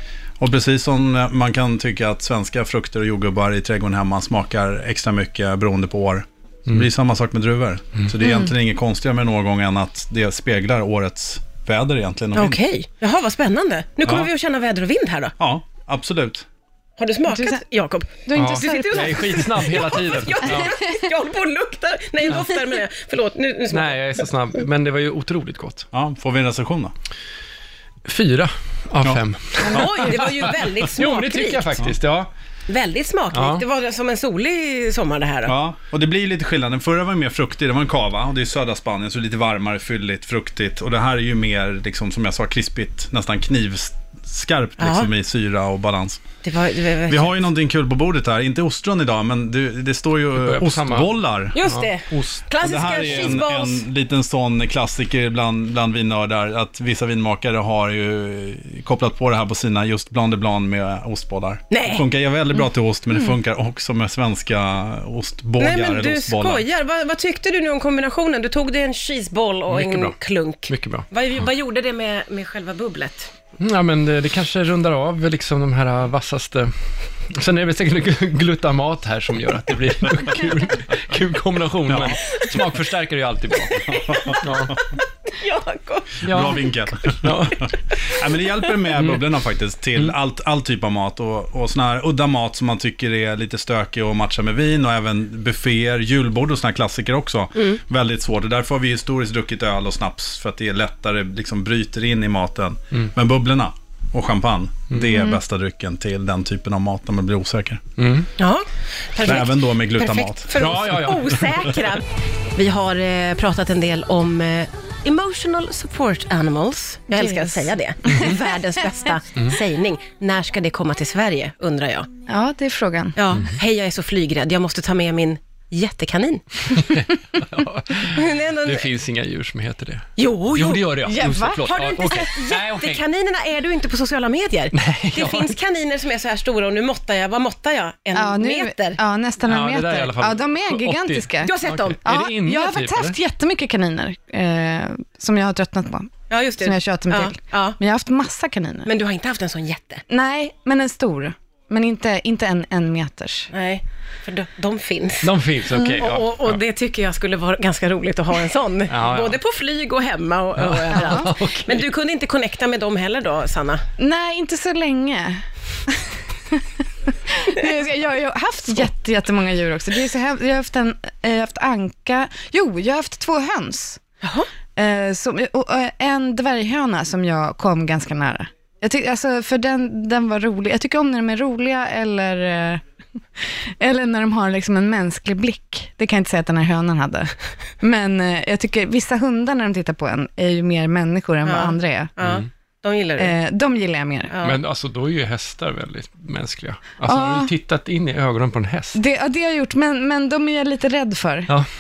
Och precis som eh, man kan tycka att svenska frukter och jordgubbar i trädgården hemma smakar extra mycket beroende på år, så det blir samma sak med druvor. Så det är egentligen inget konstigare med en årgång än att det speglar årets väder egentligen. och vind. Okej, jaha vad spännande. Nu kommer Ja. vi att känna väder och vind här då. Ja, absolut. Har du Du sa- smakat, Jakob? Du har inte Ja. sörplat. Du sitter Jag är skitsnabb hela tiden. Jag, Ja. jag håller på och luktar. Nej, doftar med det. Förlåt, nu, nu smakar Nej, jag är så snabb, men det var ju otroligt gott. Ja, får vi en recension då? Fyra av Ja. fem. jag. Oj, det var ju väldigt Jo, det tycker smakrikt. jag faktiskt. Ja. Väldigt smakrikt. Ja. Det var som en solig sommar det här. Då. Ja, och det blir ju lite skillnad. Den förra var ju mer fruktig, det var en cava och det är södra Spanien så det är lite varmare, fylligt, fruktigt. Och det här är ju mer, liksom, som jag sa, krispigt, nästan knivskarpt Ja. liksom, i syra och balans. Det var, det var, Vi har ju någonting kul på bordet här, inte ostron idag, men det, det står ju eh, börjar på samma. ostbollar. Just det. Ost. Och Det Klassiska här är en, cheeseballs. en liten sån klassiker bland, bland vinnördar, att vissa vinmakare har ju kopplat på det här på sina just blanc de blanc med ostbollar. Nej. Mm. Det funkar ju väldigt bra till ost, men det funkar också med svenska ostbågar Nej men eller du ostbollar. skojar. Vad, vad tyckte du nu om kombinationen? Du tog dig en cheeseball och Mycket en bra. klunk. Mycket bra. Vad, vad gjorde det med, med själva bubblet? Ja, men det, det kanske rundar av liksom de här vassaste... Sen är det väl säkert glutamat här som gör att det blir en kul, kul kombination, men smakförstärkare är ju alltid bra. Ja. Jakob. Bra Ja. vinkel. Ja. Nej, men det hjälper med bubblorna faktiskt till allt, all typ av mat och, och sån här udda mat som man tycker är lite stökig och matchar med vin och även bufféer, julbord och såna här klassiker också. Väldigt svårt och därför har vi historiskt druckit öl och snaps för att det är lättare, liksom bryter in i maten. Men bubblorna och champagne, det är bästa drycken till den typen av mat när man blir osäker. Ja, perfekt. Men även då med glutamat. Perfekt för Ja, oss ja, ja. osäkra. Vi har eh, pratat en del om eh, emotional support animals. Jag Yes. älskar att säga det. Världens bästa sägning. När ska det komma till Sverige, undrar jag. Ja, det är frågan. Ja, hej jag är så flygrädd, jag måste ta med min jättekanin. det är ändå en- Det finns inga djur som heter det. Jo, Jo, det gör det, ja. Jo, va? såklart. Har du Ja, inte okej. sett Nej, okej. jättekaninerna? Är du inte på sociala medier? Nej, det jag har finns inte- kaniner som är så här stora och nu måttar jag, vad måttar jag? En Ja, nu, meter? ja nästan en Ja, det där meter. är i alla fall ja, de är 80. gigantiska. Du har sett Okej. dem? Ja, Är det inne jag har typ, faktiskt haft eller? jättemycket kaniner eh, som jag har tröttnat på, Ja, just det. som jag tjatar mig Typ. ja, till. Ja. Men jag har haft massa kaniner. Men du har inte haft en sån jätte? Nej, men en stor. Men inte, inte en, en meters. Nej, för de, de finns. De finns, okej. ja, och, och, och ja. det tycker jag skulle vara ganska roligt att ha en sån. ja. Både på flyg och hemma och, och överallt. Ja, okej. Men du kunde inte connecta med dem heller då, Sanna? Nej, inte så länge. jag, jag, jag har haft jätte, jättemånga djur också. Det är så hemskt. jag, har haft en, jag har haft anka. Jo, jag har haft två höns. Jaha. Eh, som, och, och en dvärghöna som jag kom ganska nära. Jag tyck, alltså, för den, den var rolig. Jag tycker om när de är roliga eller, eh, eller när de har liksom en mänsklig blick. Det kan jag inte säga att den här hönan hade. Men eh, jag tycker vissa hundar när de tittar på en är ju mer människor än Ja. vad andra är. Ja, Mm. de gillar du. Eh, de gillar jag mer. Ja. Men alltså, då är ju hästar väldigt mänskliga. Alltså, Ja. har du tittat in i ögonen på en häst? Det, ja, det har jag gjort, men, men de är jag lite rädd för. Ja,